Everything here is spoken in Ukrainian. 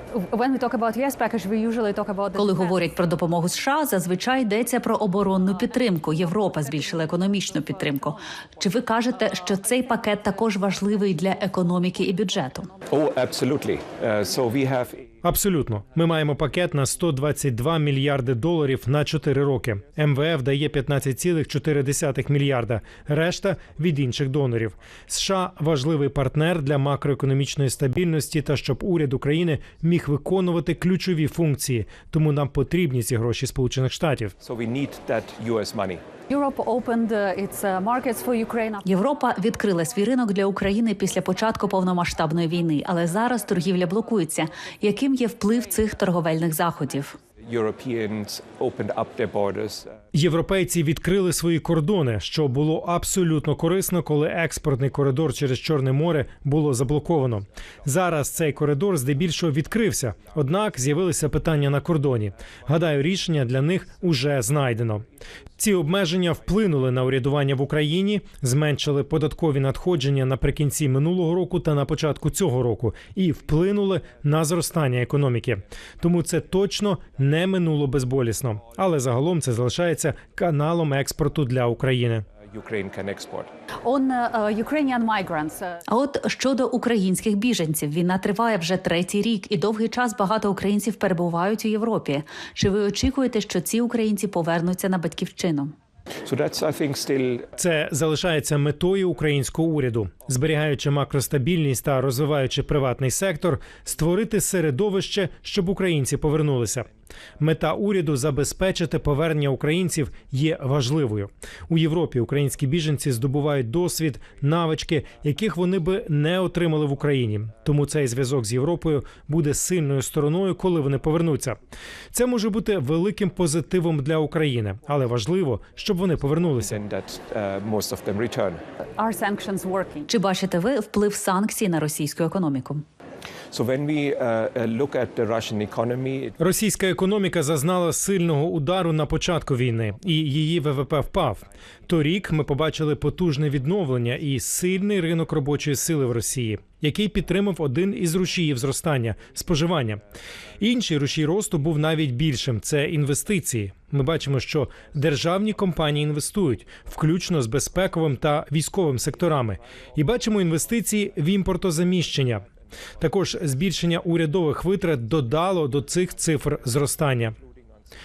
When we talk about US package, we usually talk about the Коли говорять про допомогу США, зазвичай йдеться про оборонну підтримку. Європа збільшила економічну підтримку. Чи ви кажете, що цей пакет також важливий для економіки і бюджету? Oh, absolutely. Uh, so we have Абсолютно, ми маємо пакет на 122 мільярди доларів на 4 роки. МВФ дає 15,4 мільярда. Решта від інших донорів. США важливий партнер для макроекономічної стабільності та щоб уряд України міг виконувати ключові функції. Тому нам потрібні ці гроші Сполучених Штатів. uh, uh. Європа відкрила свій ринок для України після початку повномасштабної війни, але зараз торгівля блокується. Яким є вплив цих торговельних заходів? Європейці відкрили свої кордони, що було абсолютно корисно, коли експортний коридор через Чорне море було заблоковано. Зараз цей коридор здебільшого відкрився, однак з'явилися питання на кордоні. Гадаю, рішення для них уже знайдено. Ці обмеження вплинули на урядування в Україні, зменшили податкові надходження наприкінці минулого року та на початку цього року, і вплинули на зростання економіки. Тому це точно не минуло безболісно, але загалом це залишається каналом експорту для України. Ukraine can export. On Ukrainian migrants, uh, А от щодо українських біженців, війна триває вже третій рік, і довгий час багато українців перебувають у Європі. Чи ви очікуєте, що ці українці повернуться на батьківщину? Це залишається метою українського уряду, зберігаючи макростабільність та розвиваючи приватний сектор, створити середовище, щоб українці повернулися. Мета уряду забезпечити повернення українців є важливою. У Європі українські біженці здобувають досвід, навички, яких вони би не отримали в Україні. Тому цей зв'язок з Європою буде сильною стороною, коли вони повернуться. Це може бути великим позитивом для України, але важливо, щоб вони повернулися. uh? Чи бачите ви вплив санкцій на російську економіку? Російська економіка зазнала сильного удару на початку війни, і її ВВП впав. Торік ми побачили потужне відновлення і сильний ринок робочої сили в Росії, який підтримав один із рушіїв зростання споживання. Інший рушій росту був навіть більшим це інвестиції. Ми бачимо, що державні компанії інвестують, включно з безпековим та військовим секторами, і бачимо інвестиції в імпортозаміщення. Також збільшення урядових витрат додало до цих цифр зростання.